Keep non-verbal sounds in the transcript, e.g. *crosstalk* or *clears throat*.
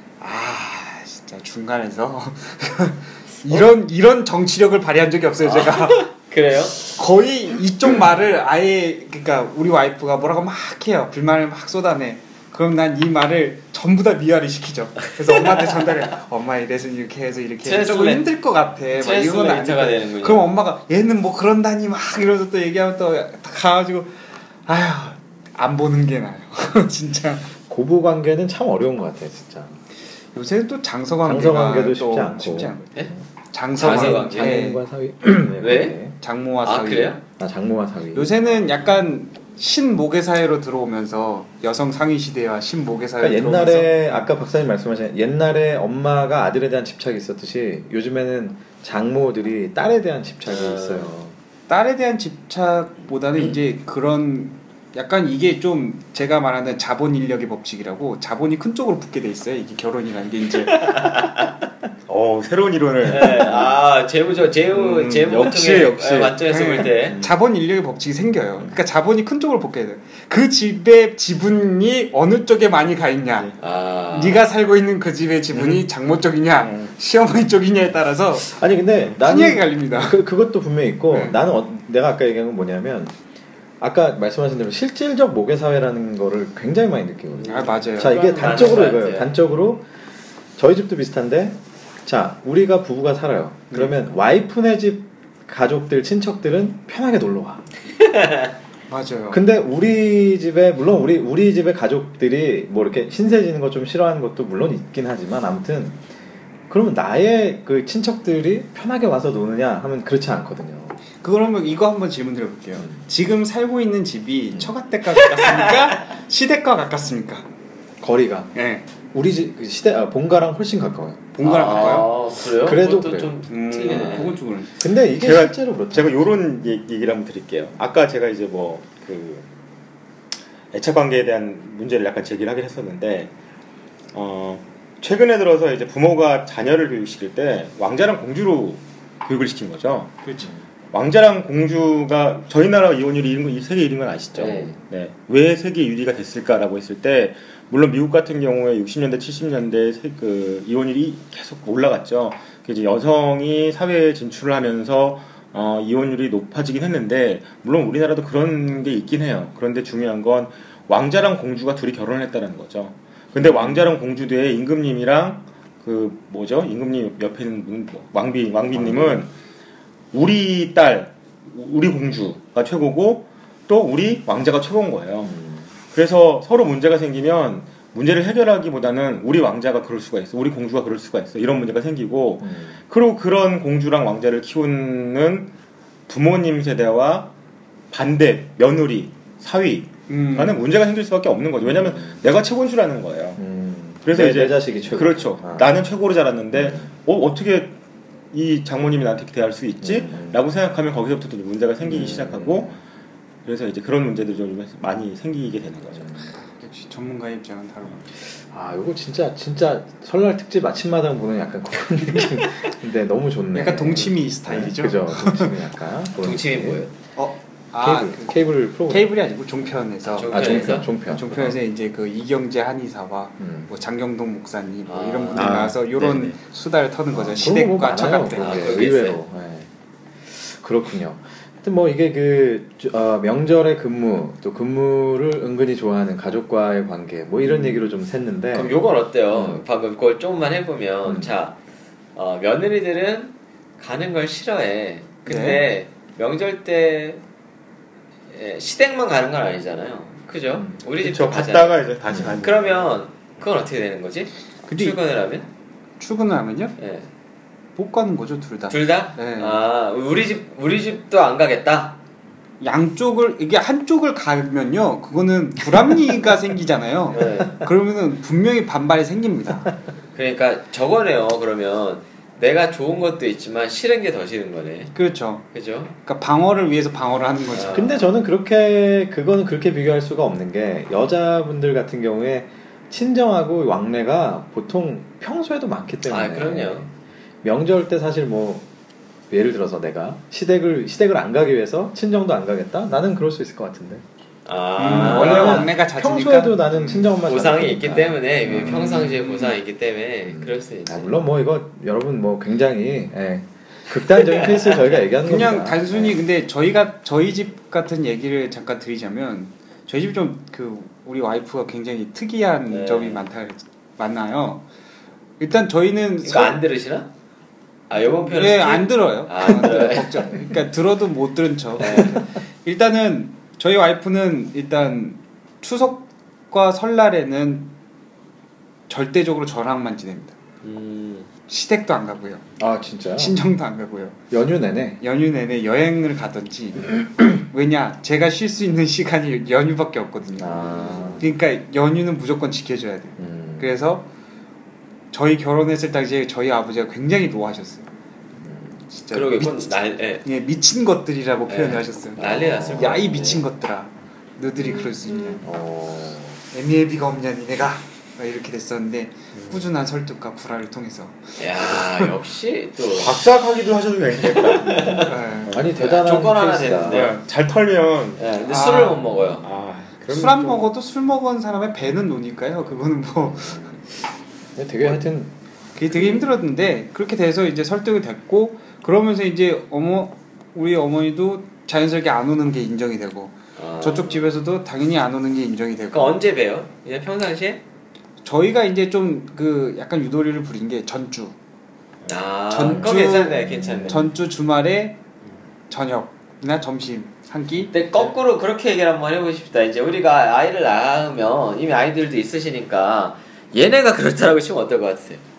아 진짜 중간에서 *laughs* 이런 이런 정치력을 발휘한 적이 없어요 아. 제가 그래요? 거의 이쪽 말을 아예 그러니까 우리 와이프가 뭐라고 막 해요 불만을 막 쏟아내 그럼 난 이 말을 전부 다 미화를 시키죠 그래서 엄마한테 전달해 엄마 이래서 이렇게 해서 이렇게 해서 조금 트랜스맨. 힘들 것 같아 막 이런 건 아니고 트랜스레이터가 되는군요. 그럼 엄마가 얘는 뭐 그런다니 막 이러면서 또 얘기하면 또 가가지고 아휴 안 보는 게 나아요 *laughs* 진짜 고부 관계는 참 어려운 것 같아요, 진짜. 요새 또 장서 장서 관계가 관계도 또 쉽지 않고. 쉽지 않고 예? 장서 장서 관계 관계. 예, 장모와 사위. *clears throat* 네, 왜? 그런데. 장모와 아 사위 그래요? 아 장모와 사위. 요새는 약간 신모계 사회로 들어오면서 여성 상위 시대와 신모계 사회로 그러니까 들어오면서 옛날에 아까 박사님 말씀하신 옛날에 엄마가 아들에 대한 집착이 있었듯이 요즘에는 장모들이 딸에 대한 집착이 음. 있어요. 딸에 대한 집착보다는 음. 이제 그런 약간 이게 좀 제가 말하는 자본 인력의 법칙이라고 자본이 큰 쪽으로 붙게 돼 있어요. 이게 결혼이라는 *laughs* 게 이제 어 새로운 이론을 네. 아 재무 저 재무 음, 재무 역시, 통해 역시. 만점에서 볼 네. 때. 자본 인력의 법칙이 음. 생겨요. 그러니까 자본이 큰 쪽으로 붙게 돼요. 그 집의 지분이 어느 쪽에 많이 가 있냐. 네. 아 네가 살고 있는 그 집의 지분이 장모 쪽이냐 음. 시어머니 쪽이냐에 따라서 아니 근데 나는 분야가 갈립니다. 그, 그것도 분명히 있고 네. 나는 어- 내가 아까 얘기한 건 뭐냐면 아까 말씀하신 대로 실질적 모계 사회라는 거를 굉장히 많이 느끼거든요. 아 맞아요. 음. 자 이게 그건 단적으로 맞는 것 이거예요. 네. 같아요. 단적으로 저희 집도 비슷한데 자 우리가 부부가 살아요. 그러면 와이프네 집 가족들 친척들은 편하게 놀러 와. 맞아요. 근데 우리 집에 물론 우리 우리 집에 가족들이 뭐 이렇게 신세 지는 거 좀 싫어하는 것도 물론 있긴 하지만 아무튼 그러면 나의 그 친척들이 편하게 와서 노느냐 하면 그렇지 않거든요. 그러면 이거 한번 질문 드려볼게요. 음. 지금 살고 있는 집이 음. 처가댁과 가깝습니까? *laughs* 시댁과 가깝습니까? 거리가 예. 우리 집그 시대 아, 본가랑 훨씬 가까워요. 본가랑 가까요? 아, 그래요? 그래도 그것도 그래요. 좀 음, 틀리네. 그건 좀 그러네. 근데 이게 제가- 실제로 그렇죠. 제가 요런 얘- 얘기를 한번 드릴게요. 아까 제가 이제 뭐 그 애착 관계에 대한 문제를 약간 제기를 하긴 했었는데 어 최근에 들어서 이제 부모가 자녀를 교육시킬 때 왕자랑 공주로 교육을 시킨 거죠. 그렇죠. 왕자랑 공주가 저희 나라 이혼율이 이런 거, 이 세계 1인 건 아시죠? 네. 네. 왜 세계 1위가 됐을까라고 했을 때 물론 미국 같은 경우에 60년대, 70년대 세- 그 이혼율이 계속 올라갔죠. 그 이제 여성이 사회에 진출을 하면서 어, 이혼율이 높아지긴 했는데 물론 우리나라도 그런 게 있긴 해요. 그런데 중요한 건 왕자랑 공주가 둘이 결혼을 했다는 거죠. 근데 왕자랑 공주 뒤에 임금님이랑 그 뭐죠? 임금님 옆에 있는 분, 왕비 왕비님은 우리 딸, 우리 공주가 최고고 또 우리 왕자가 최고인 거예요. 그래서 서로 문제가 생기면 문제를 해결하기보다는 우리 왕자가 그럴 수가 있어, 우리 공주가 그럴 수가 있어 이런 문제가 생기고 음. 그리고 그런 공주랑 왕자를 키우는 부모님 세대와 반대 며느리 사위 음. 가는 문제가 생길 수밖에 없는 거죠. 왜냐하면 내가 최고인 줄 아는 거예요. 음. 그래서 내- 이제- 내 자식이 최고. 그렇죠. 아. 나는 최고로 자랐는데 음. 어, 어떻게 이 장모님이 나한테 대할 수 있지? 음. 라고 생각하면 거기서부터 좀 문제가 생기기 음. 시작하고 그래서 이제 그런 문제들이 좀 많이 생기게 되는 거죠. 뭐- 역시 전문가의 입장은 다르고. 아, 요거 진짜 진짜 설날 특집 마침마당 보는 약간 그런 *laughs* 느낌. 근데 너무 좋네. 약간 동치미 스타일이죠. 그죠. 동치미 약간. 그런 동치미 느낌. 뭐예요? 어. 아, 케이블 그 케이블 프로. 케이블이 아니고 종편에서 종- 아, 종편에서? 종편. 종편. 어. 종편에서 이제 그 이경재 한의사와 음. 뭐 장경동 목사님 뭐 아. 이런 분들 아, 나와서 이런 네네. 수다를 터는 거죠. 아, 그런 거 시댁과 많아요, 처갓댁. 그런 게 아, 그런 게 의외로. 예. 그렇군요. 하여튼 뭐 이게 그 어, 명절에 근무 또 근무를 은근히 좋아하는 가족과의 관계 뭐 이런 얘기로 좀 샜는데 그럼 요건 어때요? 네. 음. 방금 그걸 조금만 해보면 음. 자 어, 며느리들은 가는 걸 싫어해. 근데 명절 때 예, 시댁만 가는 건 아니잖아요. 그죠? 음. 우리 저 집도 가잖아요. 갔다가 이제 다시 가는 그러면 그건 어떻게 되는 거지? 근데 출근을 하면? 출근을 하면요? 예. 못 가는 거죠 둘 다. 둘 다? 네. 아 우리 집 우리 집도 안 가겠다. 양쪽을 이게 한쪽을 가면요 그거는 불합리가 *laughs* 생기잖아요. 네. 그러면은 분명히 반발이 생깁니다. 그러니까 저거네요. 그러면 내가 좋은 것도 있지만 싫은 게 더 싫은 거네. 그렇죠. 그죠? 그러니까 방어를 위해서 방어를 하는 아, 거죠. 근데 저는 그렇게 그거는 그렇게 비교할 수가 없는 게 여자분들 같은 경우에 친정하고 왕래가 보통 평소에도 많기 때문에 아, 그럼요. 명절 때 사실 뭐 예를 들어서 내가 시댁을 시댁을 안 가기 위해서 친정도 안 가겠다 나는 그럴 수 있을 것 같은데 아 음, 원래 왜냐면 왕래가 잦으니까 평소에도 나는 친정엄마 음, 보상이 있기 때문에 그 음. 평상시에 보상이 있기 때문에 그럴 수 있지. 아, 물론 뭐 이거 여러분 뭐 굉장히 예, *laughs* 극단적인 케이스 저희가 얘기하는 그냥 겁니다. 단순히 네. 예. 근데 저희가 저희 집 같은 얘기를 잠깐 드리자면 저희 집 좀 그 우리 와이프가 굉장히 특이한 네. 점이 많다 많나요. 일단 저희는 이거 안 들으시나? 아 요번 편은 네, 스킵? 안 들어요. 아, 안 들어요. 걱정. 그러니까 들어도 못 들은 척. 네. 일단은 저희 와이프는 일단 추석과 설날에는 절대적으로 저랑만 지냅니다. 음, 시댁도 안 가고요. 아 진짜요? 네. 친정도 안 가고요. 연휴 내내 연휴 내내 여행을 가든지 *clears throat* 왜냐 제가 쉴 수 있는 시간이 연휴밖에 없거든요. 아, 그러니까 연휴는 무조건 지켜줘야 돼요. 음. 그래서 저희 결혼했을 당시에 저희 아버지가 굉장히 노하셨어요. 음. 진짜 그러게 미, 그건 날 예. 예, 미친 것들이라고 네. 표현을 하셨어요. 난리 났을 네. 음. 야 이 것 미친 같은데. 것들아, 너들이 그럴 수 있냐? 어... 애미애비가 없냐 니네가? 막 이렇게 됐었는데 꾸준한 설득과 구라를 통해서 음. 야 역시 또 아. 박사학위도 하셔도 되겠다. 예. 아니 대단한 조건 하나 케이스다. 되는데요. 잘 털면 예, 근데 아. 술을 못 먹어요. 아 그럼 술안 좀- 먹어도 술 먹은 사람의 배는 노니까요. 그거는 뭐 근데 되게 하여튼 그게 되게 힘들었는데 그렇게 돼서 이제 설득이 됐고 그러면서 이제 어머 우리 어머니도 자연스럽게 안 오는 게 인정이 되고 아. 저쪽 집에서도 당연히 안 오는 게 인정이 그러니까 되고 언제 봬요? 그냥 평상시에? 저희가 이제 좀 그 약간 유도리를 부린 게 전주 아, 전주- 그거 괜찮네, 괜찮네. 전주 주말에 저녁이나 점심 한 끼 근데 거꾸로 그렇게 얘기를 한번 해보고 싶다. 이제 우리가 아이를 낳으면 이미 아이들도 있으시니까 얘네가 그렇다라고 치면 어떨 것 같으세요?